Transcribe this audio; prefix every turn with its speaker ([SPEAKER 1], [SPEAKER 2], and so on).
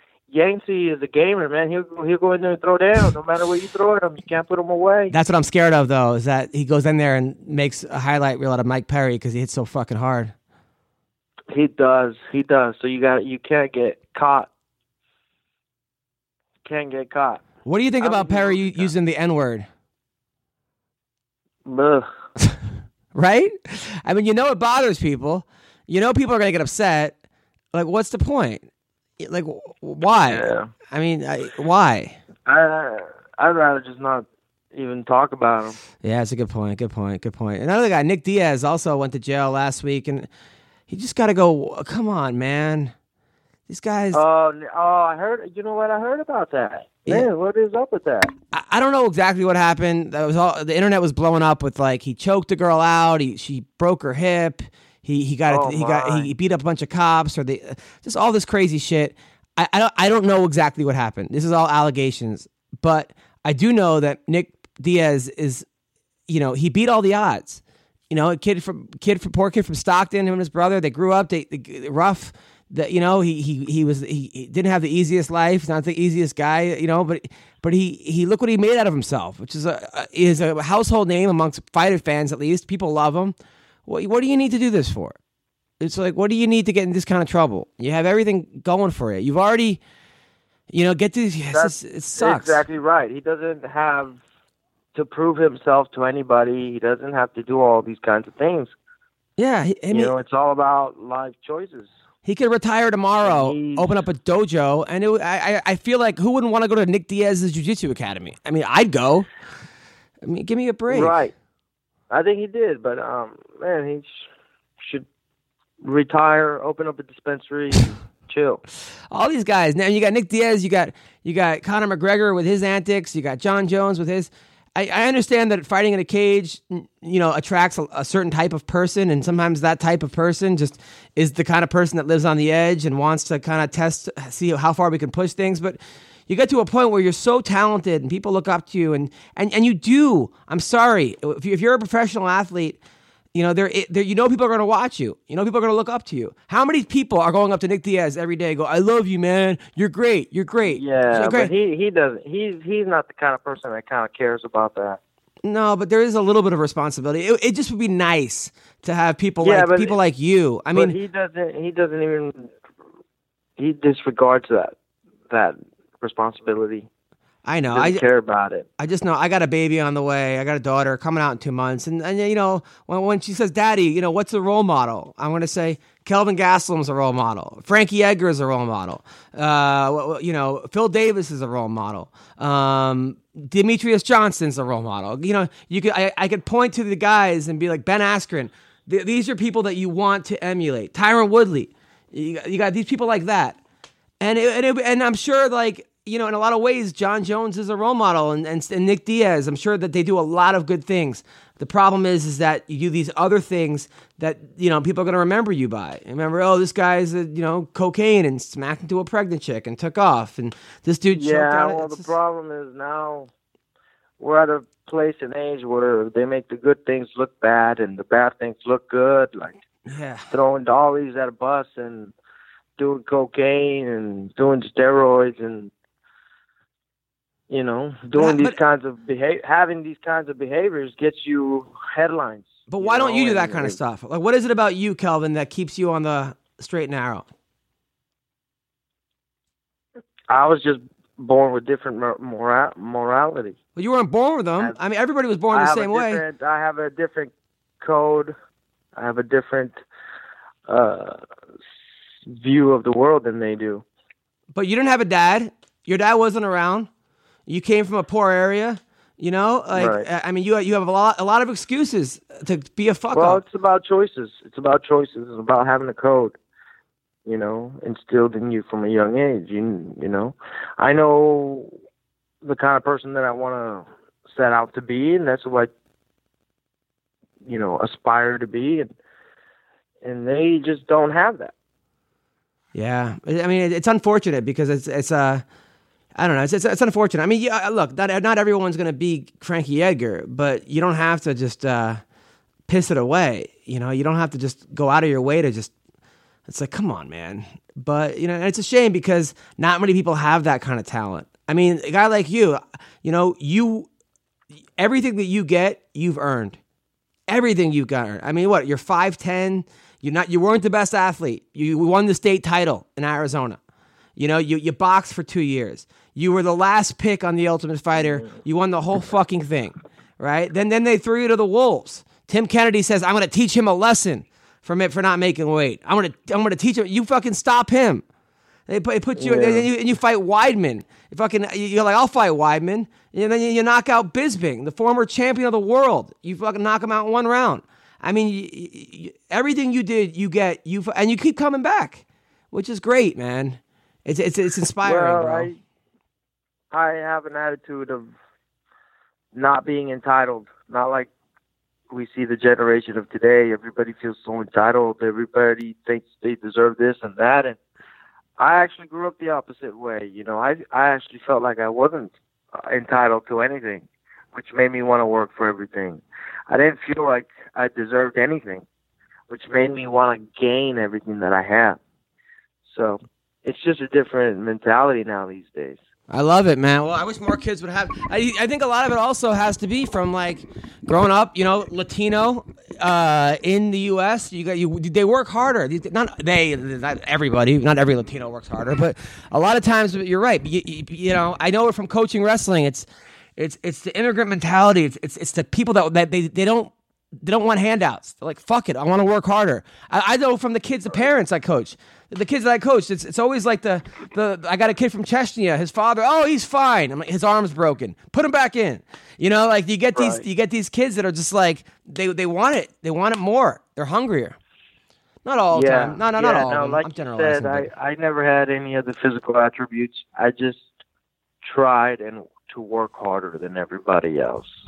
[SPEAKER 1] Yancey is a gamer, man. He'll go- he'll go in there and throw down. No matter where you throw at him, you can't put him away.
[SPEAKER 2] That's what I'm scared of, though, is that he goes in there and makes a highlight reel out of Mike Perry because he hits so fucking hard.
[SPEAKER 1] He does. He does. So you got you can't get caught. Can't get caught.
[SPEAKER 2] What do you think
[SPEAKER 1] I
[SPEAKER 2] about Perry using the N word? Right? I mean, you know it bothers people. You know people are gonna get upset. Like, what's the point? Like, why?
[SPEAKER 1] Yeah.
[SPEAKER 2] I mean, I, why?
[SPEAKER 1] I I'd rather just not even talk about him.
[SPEAKER 2] Yeah, it's a good point. Good point. Good point. Another guy, Nick Diaz, also went to jail last week, and he just got to go. Come on, man. These guys.
[SPEAKER 1] Oh, oh, I heard. You know what? I heard about that.
[SPEAKER 2] Yeah.
[SPEAKER 1] Man, what is up with that?
[SPEAKER 2] I, I don't know exactly what happened. That was all. The internet was blowing up with like he choked a girl out. He she broke her hip. He he got
[SPEAKER 1] Oh,
[SPEAKER 2] he got he beat up a bunch of cops or they just all this crazy shit. I, I don't I don't know exactly what happened. This is all allegations, but I do know that Nick Diaz is, you know, he beat all the odds. You know, a kid from kid from poor kid from Stockton, him and his brother, they grew up, they, they rough. That you know, he he he was he, he didn't have the easiest life, not the easiest guy, you know, but but he he look what he made out of himself, which is a is a household name amongst fighter fans at least. People love him. What what do you need to do this for? It's like, what do you need to get in this kind of trouble? You have everything going for you. You've already, you know, get these. Yes,
[SPEAKER 1] That's
[SPEAKER 2] it sucks.
[SPEAKER 1] Exactly right. He doesn't have to prove himself to anybody. He doesn't have to do all these kinds of things.
[SPEAKER 2] Yeah, I mean,
[SPEAKER 1] you know, it's all about life choices.
[SPEAKER 2] He could retire tomorrow,
[SPEAKER 1] he's-
[SPEAKER 2] open up a dojo, and it, I, I I feel like who wouldn't want to go to Nick Diaz's jiu-jitsu academy? I mean, I'd go. I mean, give me a break.
[SPEAKER 1] Right. I think he did, but um, man, he sh- should retire, open up a dispensary, chill.
[SPEAKER 2] all these guys. Now you got Nick Diaz, you got you got Conor McGregor with his antics, you got Jon Jones with his. I, I understand that fighting in a cage, you know, attracts a, a certain type of person, and sometimes that type of person just is the kind of person that lives on the edge and wants to kind of test, see how far we can push things. But you get to a point where you're so talented and people look up to you, and and, and you do. I'm sorry if, you, if you're a professional athlete. You know, there, there, you know, people are going to watch you. You know, people are going to look up to you. How many people are going up to Nick Diaz every day? and Go, I love you, man. You're great. You're great.
[SPEAKER 1] Yeah,
[SPEAKER 2] great.
[SPEAKER 1] but he he doesn't. He's he's not the kind of person that kind of cares about that.
[SPEAKER 2] no, but there is a little bit of responsibility. It, it just would be nice to have people
[SPEAKER 1] Yeah,
[SPEAKER 2] like
[SPEAKER 1] but-
[SPEAKER 2] people like you. I mean,
[SPEAKER 1] he doesn't. He doesn't even. He disregards that that responsibility.
[SPEAKER 2] I know. I
[SPEAKER 1] care about it.
[SPEAKER 2] I just know I got a baby on the way. I got a daughter coming out in two months, and and you know when when she says, "Daddy, you know what's the role model?" I'm going to say Kelvin Gastelum's a role model. Frankie Edgar is a role model. Uh, you know Phil Davis is a role model. Um, Demetrious Johnson's a role model. You know you could I, I could point to the guys and be like Ben Askren. Th- these are people that you want to emulate. Tyron Woodley. You got, you got these people like that and it, and, it, and I'm sure like you know in a lot of ways Jon Jones is a role model and, and and Nick Diaz I'm sure that they do a lot of good things. The problem is is that you do these other things that you know people are going to remember you by. Remember, oh, this guy's you know cocaine and smacked into a pregnant chick and took off, and this dude
[SPEAKER 1] Yeah, well, the
[SPEAKER 2] just-
[SPEAKER 1] problem is now we're at a place and age where they make the good things look bad and the bad things look good, like
[SPEAKER 2] yeah,
[SPEAKER 1] throwing dollies at a bus and doing cocaine and doing steroids and you know doing
[SPEAKER 2] But-
[SPEAKER 1] these kinds of behavior, having these kinds of behaviors gets you headlines.
[SPEAKER 2] but why don't
[SPEAKER 1] know,
[SPEAKER 2] you do that kind of stuff? Like, what is it about you, Kelvin, that keeps you on the straight and narrow?
[SPEAKER 1] I was just born with different mor- mora- morality.
[SPEAKER 2] Well, you weren't born with them. I mean, everybody was born
[SPEAKER 1] I
[SPEAKER 2] the same way.
[SPEAKER 1] I have a different code. I have a different uh, view of the world than they do.
[SPEAKER 2] But you didn't have a dad. Your dad wasn't around. You came from a poor area. You know, like
[SPEAKER 1] Right.
[SPEAKER 2] I- mean, you you have a lot a lot of excuses to be a fuck
[SPEAKER 1] well,
[SPEAKER 2] up.
[SPEAKER 1] it's about choices. It's about choices. It's about having a code. You know, instilled in you from a young age. You you know, I know the kind of person that I want to set out to be, and that's what you know aspire to be, and and they just don't have that.
[SPEAKER 2] Yeah, I mean, it's unfortunate because it's it's uh, I don't know, it's it's, it's unfortunate. I mean, yeah, look, not not everyone's gonna be Frankie Edgar, but you don't have to just uh, piss it away. You know, you don't have to just go out of your way to just. It's like, come on, man. But you know, it's a shame because not many people have that kind of talent. I mean, a guy like you, you know, you everything that you get, you've earned. Everything you've got. I mean, what? You're five ten. You're not. You weren't the best athlete. You won the state title in Arizona. You know, you you boxed for two years. You were the last pick on the Ultimate Fighter. You won the whole fucking thing, right? Then then they threw you to the wolves. Tim Kennedy says, "I'm going to teach him a lesson from it for not making weight. I'm going to I'm going to teach him. You fucking stop him." They put, they put you,
[SPEAKER 1] Yeah.
[SPEAKER 2] and you and you fight Weidman. You fucking, you're like, I'll fight Weidman, and then you, you knock out Bisping, the former champion of the world. You fucking knock him out in one round. I mean, you, you, everything you did, you get you, and you keep coming back, which is great, man. It's it's it's inspiring,
[SPEAKER 1] well,
[SPEAKER 2] bro.
[SPEAKER 1] I I have an attitude of not being entitled. Not like we see the generation of today. Everybody feels so entitled. Everybody thinks they deserve this and that. And I actually grew up the opposite way. You know, I I actually felt like I wasn't entitled to anything, which made me want to work for everything. I didn't feel like I deserved anything, which made me want to gain everything that I have. So it's just a different mentality now these days.
[SPEAKER 2] I love it, man. Well, I wish more kids would have. I, I think a lot of it also has to be from like growing up, you know, Latino uh, in the U.S. You got you. They work harder. Not they, not everybody. Not every Latino works harder, but a lot of times you're right. You, you, you know, I know it from coaching wrestling. It's it's it's the immigrant mentality. It's it's, it's the people that, that they they don't they don't want handouts. They're like, fuck it, I want to work harder. I, I know from the kids, the parents I coach, the kids that I coach, it's, it's always like the, the, I got a kid from Chechnya, his father, oh, he's fine. I'm like, his arm's broken. Put him back in. You know, like you get these,
[SPEAKER 1] Right.
[SPEAKER 2] you get these kids that are just like, they, they want it. They want it more. They're hungrier. Not all
[SPEAKER 1] yeah,
[SPEAKER 2] time. No, no,
[SPEAKER 1] yeah,
[SPEAKER 2] not all
[SPEAKER 1] no. Like
[SPEAKER 2] I'm generalizing.
[SPEAKER 1] said, I, I never had any of the physical attributes. I just tried and to work harder than everybody else.